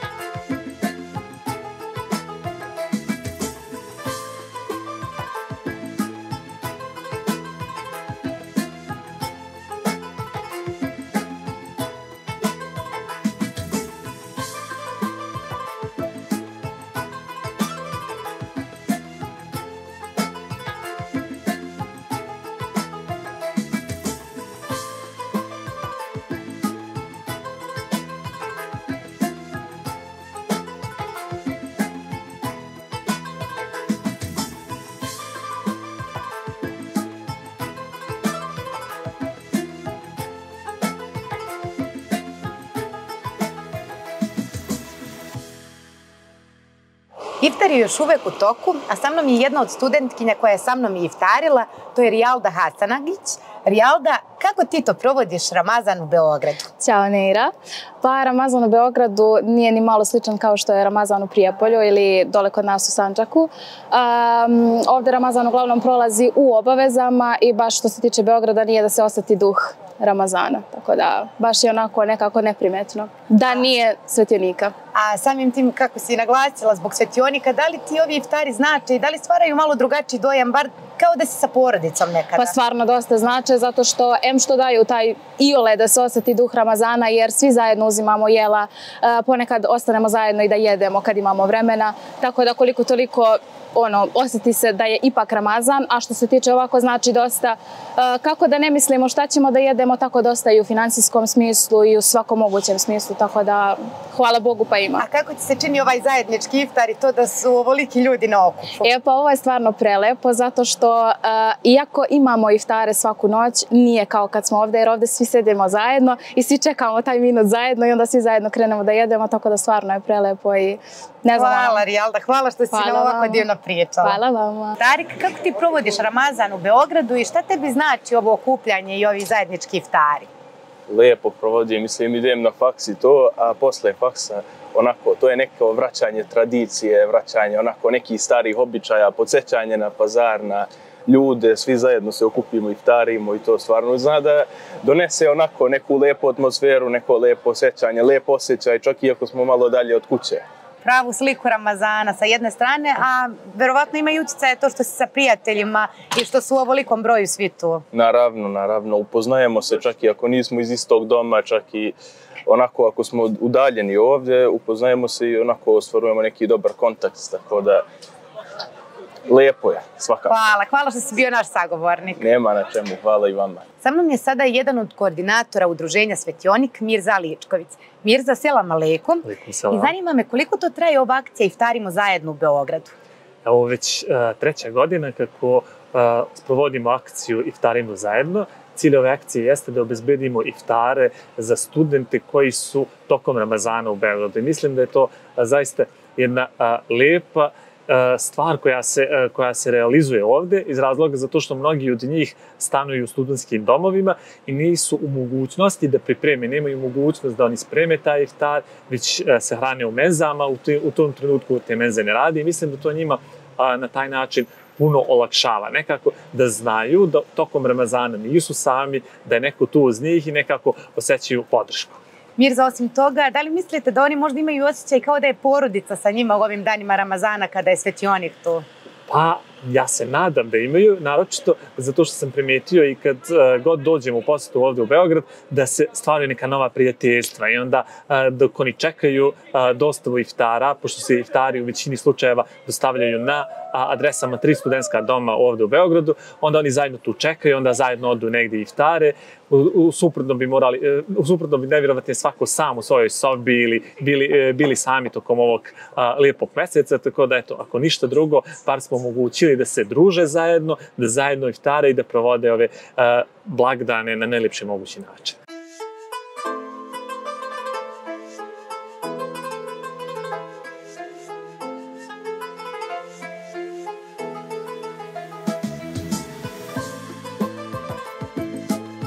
Iftar je još uvek u toku, a sa mnom je jedna od studentkinja koja je sa mnom i iftarila, to je Rijalda Hasanagić. Rijalda, kako ti to provodiš Ramazan u Beogradu? Ćao Neira. Pa Ramazan u Beogradu nije ni malo sličan kao što je Ramazan u Prijepolju ili dole kod nas u Sančaku. Um, ovde Ramazan uglavnom prolazi u obavezama i baš što se tiče Beograda nije da se oseti duh Ramazana. Tako da baš je onako nekako neprimetno. Da nije svetionika. A samim tim kako si naglasila zbog svetionika, da li ti ovi iftari znače i da li stvaraju malo drugačiji dojam, bar kao da si sa porodicom nekada? Pa stvarno dosta znače zato što em što daju taj iole da se oseti duh Ramazana jer svi zajedno uzimamo jela, ponekad ostanemo zajedno i da jedemo kad imamo vremena, tako da koliko toliko ono, osjeti se da je ipak Ramazan, a što se tiče ovako znači dosta, kako da ne mislimo šta ćemo da jedemo, tako dosta i u finansijskom smislu i u svakom mogućem smislu, tako da hvala Bogu pa ima. A kako ti se čini ovaj zajednički iftar i to da su ovoliki ljudi na okupu? E pa ovo je stvarno prelepo zato što uh, iako imamo iftare svaku noć, nije kao kad smo ovde jer ovde svi sedimo zajedno i svi čekamo taj minut zajedno i onda svi zajedno krenemo da jedemo, tako da stvarno je prelepo i ne znam. Hvala Rijalda, hvala što si hvala ovako divno pričala. Hvala vama. Tarik, kako ti provodiš Ramazan u Beogradu i šta tebi znači ovo okupljanje i ovi zajednički iftari? Lepo provodim, mislim idem na faks i to, a posle faksa onako, to je neko vraćanje tradicije, vraćanje onako nekih starih običaja, podsjećanje na pazar, na ljude, svi zajedno se okupimo i iftarimo i to stvarno zna da donese onako neku lepu atmosferu, neko lepo osjećanje, lepo osjećaj, čak i ako smo malo dalje od kuće pravu sliku Ramazana sa jedne strane, a verovatno ima i utjecaje to što si sa prijateljima i što su u ovolikom broju svi tu. Naravno, naravno. Upoznajemo se čak i ako nismo iz istog doma, čak i onako ako smo udaljeni ovdje, upoznajemo se i onako ostvarujemo neki dobar kontakt, tako da Lepo je, svakako. Hvala, hvala što si bio naš sagovornik. Nema na čemu, hvala i vama. Sa mnom je sada jedan od koordinatora udruženja Svetionik, Mirza Ličković. Mirza, selam aleikum. Aleikum selam. I zanima me koliko to traje ova akcija Iftarimo zajedno u Beogradu? Evo već uh, treća godina kako uh, sprovodimo akciju Iftarimo zajedno. Cilj ove akcije jeste da obezbedimo iftare za studente koji su tokom Ramazana u Beogradu. I mislim da je to uh, zaista jedna lepa stvar koja se, koja se realizuje ovde iz razloga zato što mnogi od njih stanuju u studentskim domovima i nisu u mogućnosti da pripreme, nemaju mogućnost da oni spreme taj iftar, već se hrane u mezama, u, te, u tom trenutku te menze ne radi i mislim da to njima na taj način puno olakšava. Nekako da znaju da tokom Ramazana nisu sami, da je neko tu uz njih i nekako osjećaju podršku. Mirza, osim toga, da li mislite da oni možda imaju osjećaj kao da je porodica sa njima u ovim danima Ramazana kada je svetionik tu? Pa, ja se nadam da imaju, naročito zato što sam primetio i kad uh, god dođem u posetu ovde u Beograd, da se stvaraju neka nova prijateljstva i onda uh, dok oni čekaju uh, dostavu iftara, pošto se iftari u većini slučajeva dostavljaju na adresama tri studentska doma ovde u Beogradu, onda oni zajedno tu čekaju, onda zajedno odu negde iftare, u, u suprotno bi morali, u suprotno bi nevjerovatno svako sam u svojoj sobi ili bili, bili sami tokom ovog a, lijepog meseca, tako da eto, ako ništa drugo, par smo omogućili da se druže zajedno, da zajedno iftare i da provode ove a, blagdane na najljepši mogući način.